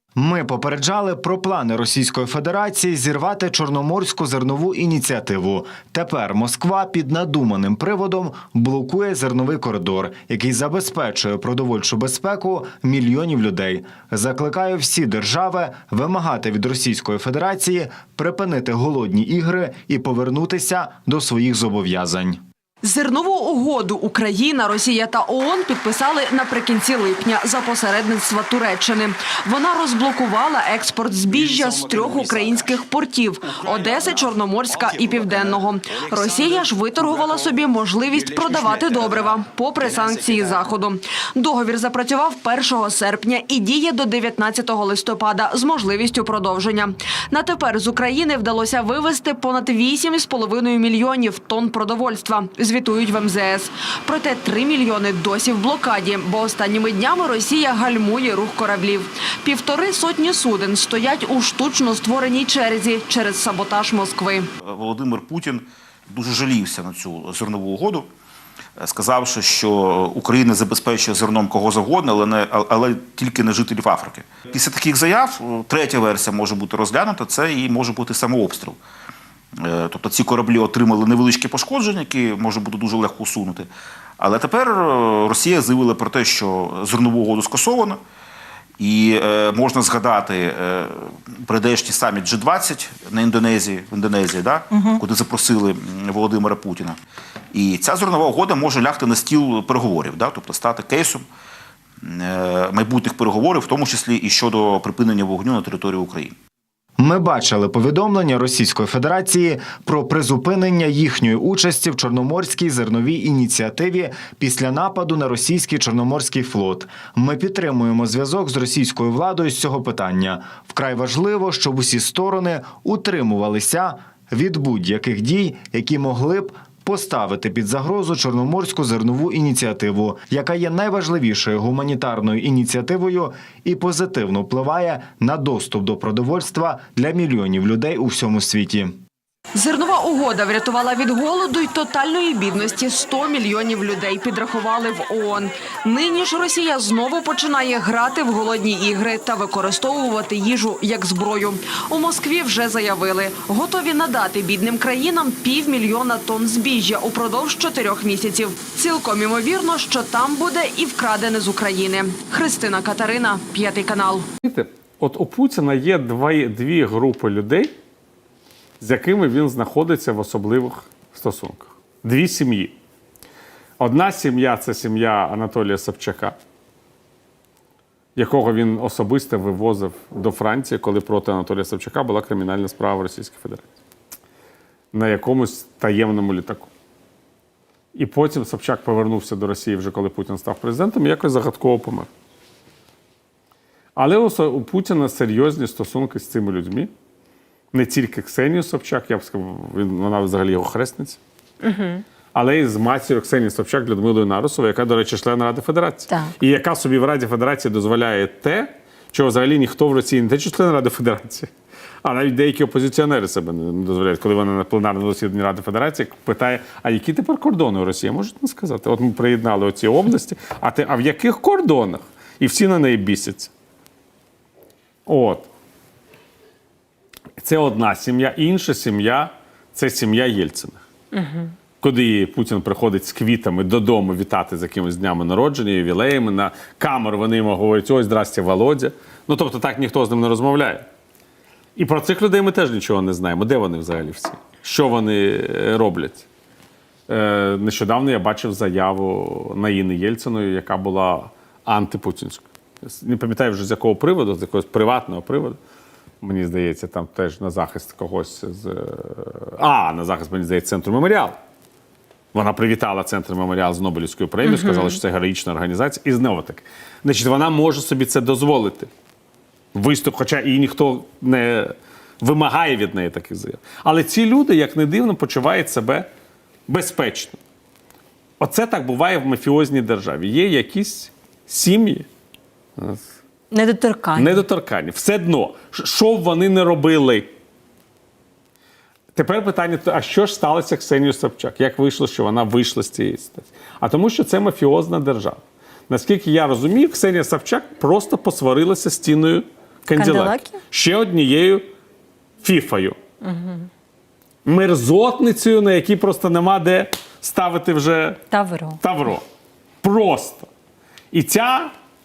Ми попереджали про плани Російської Федерації зірвати чорноморську зернову ініціативу. Тепер Москва під надуманим приводом блокує зерновий коридор, який забезпечує продовольчу безпеку мільйонів людей. Закликаю всі держави вимагати від Російської Федерації припинити голодні ігри і повернутися до своїх зобов'язань. Зернову угоду Україна, Росія та ООН підписали наприкінці липня за посередництва Туреччини. Вона розблокувала експорт збіжжя з трьох українських портів Одеси, Чорноморська і Південного. Росія ж виторгувала собі можливість продавати добрива, попри санкції заходу. Договір запрацював 1 серпня і діє до 19 листопада з можливістю продовження. На тепер з України вдалося вивезти понад 8,5 мільйонів тонн продовольства. Звітують в МЗС. Проте 3 мільйони досі в блокаді, бо останніми днями Росія гальмує рух кораблів. Півтори сотні суден стоять у штучно створеній черзі через саботаж Москви. Володимир Путін дуже жалівся на цю зернову угоду, сказавши, що Україна забезпечує зерном кого завгодно, але не але тільки не жителів Африки. Після таких заяв е, третя версія може бути розглянута. Це і може бути самообстріл. Е, Тобто ці кораблі отримали невеличкі пошкодження, які може бути дуже легко усунути. Але тепер е, Росія заявила про те, що зернову угоду скасовано. І е, можна згадати е, прийдешній саміт G20 на Індонезії, в Індонезії, да? куди запросили Володимира Путіна. І ця зернова угода може лягти на стіл переговорів, да? тобто стати кейсом е, майбутніх переговорів, в тому числі і щодо припинення вогню на території України. Ми бачили повідомлення Російської Федерації про призупинення їхньої участі в Чорноморській зерновій ініціативі після нападу на російський Чорноморський флот. Ми підтримуємо зв'язок з російською владою з цього питання. Вкрай важливо, щоб усі сторони утримувалися від будь-яких дій, які могли б поставити під загрозу чорноморську зернову ініціативу, яка є найважливішою гуманітарною ініціативою і позитивно впливає на доступ до продовольства для мільйонів людей у всьому світі. Зернова угода врятувала від голоду й тотальної бідності 100 мільйонів людей. Підрахували в ООН. Нині ж Росія знову починає грати в голодні ігри та використовувати їжу як зброю. У Москві вже заявили, готові надати бідним країнам півмільйона тонн збіжжя упродовж чотирьох місяців. Цілком імовірно, що там буде і вкрадене з України. Христина Катерина, п'ятий канал. От у Путіна є дві, дві групи людей, з якими він знаходиться в особливих стосунках. Дві сім'ї. Одна сім'я це сім'я Анатолія Савчака, якого він особисто вивозив до Франції, коли проти Анатолія Савчака була кримінальна справа в Російській Федерації на якомусь таємному літаку. І потім Собчак повернувся до Росії, вже коли Путін став президентом, і якось загадково помер. Але у Путіна серйозні стосунки з цими людьми. Не тільки Ксенію Собчак, я б сказав, вона взагалі його хресниця. Але і з матір'ю Ксенії Собчак Людмилою Нарусовою, яка, до речі, член Ради Федерації. Так. І яка собі в Раді Федерації дозволяє те, чого взагалі ніхто в Росії не те, що член Ради Федерації, а навіть деякі опозиціонери себе не дозволяють, коли вони на пленарному засіданні Ради Федерації питає, а які тепер кордони у Росії? Можуть не сказати. От ми приєднали оці області, а, ти, а в яких кордонах? І всі на неї бісяться. От. Це одна сім'я. Інша сім'я це сім'я Єльцина. Куди Путін приходить з квітами додому вітати з якимись днями народження, ювілеями, на камеру вони йому говорять: ось, здрасте, Володя. Ну тобто так ніхто з ним не розмовляє. І про цих людей ми теж нічого не знаємо. Де вони взагалі всі? Що вони е, роблять? Е, нещодавно я бачив заяву Наїни Єльциної, яка була антипутінською. Не пам'ятаю вже з якого приводу, з якогось приватного приводу. Мені здається, там теж на захист когось з. е, А, на захист, мені здається, центру меморіал. Вона привітала центр меморіал з Нобелівською премією, сказала, що це героїчна організація. І знову таки, значить, вона може собі це дозволити. Виступ, хоча і ніхто не вимагає від неї таких заяв. Але ці люди, як не дивно, почувають себе безпечно. Оце так буває в мафіозній державі. Є якісь сім'ї, Недоторкання. недоторканні. Все одно, що б вони не робили. Тепер питання: а що ж сталося з Ксенією Собчак? Як вийшло, що вона вийшла з цієї ситуації? А тому, що це мафіозна держава. Наскільки я розумію, Ксенія Собчак просто посварилася з тіною. Канделакі? Ще однією фіфою. Мерзотницею, на якій просто нема де ставити вже Тавро. Тавро. Просто. І ця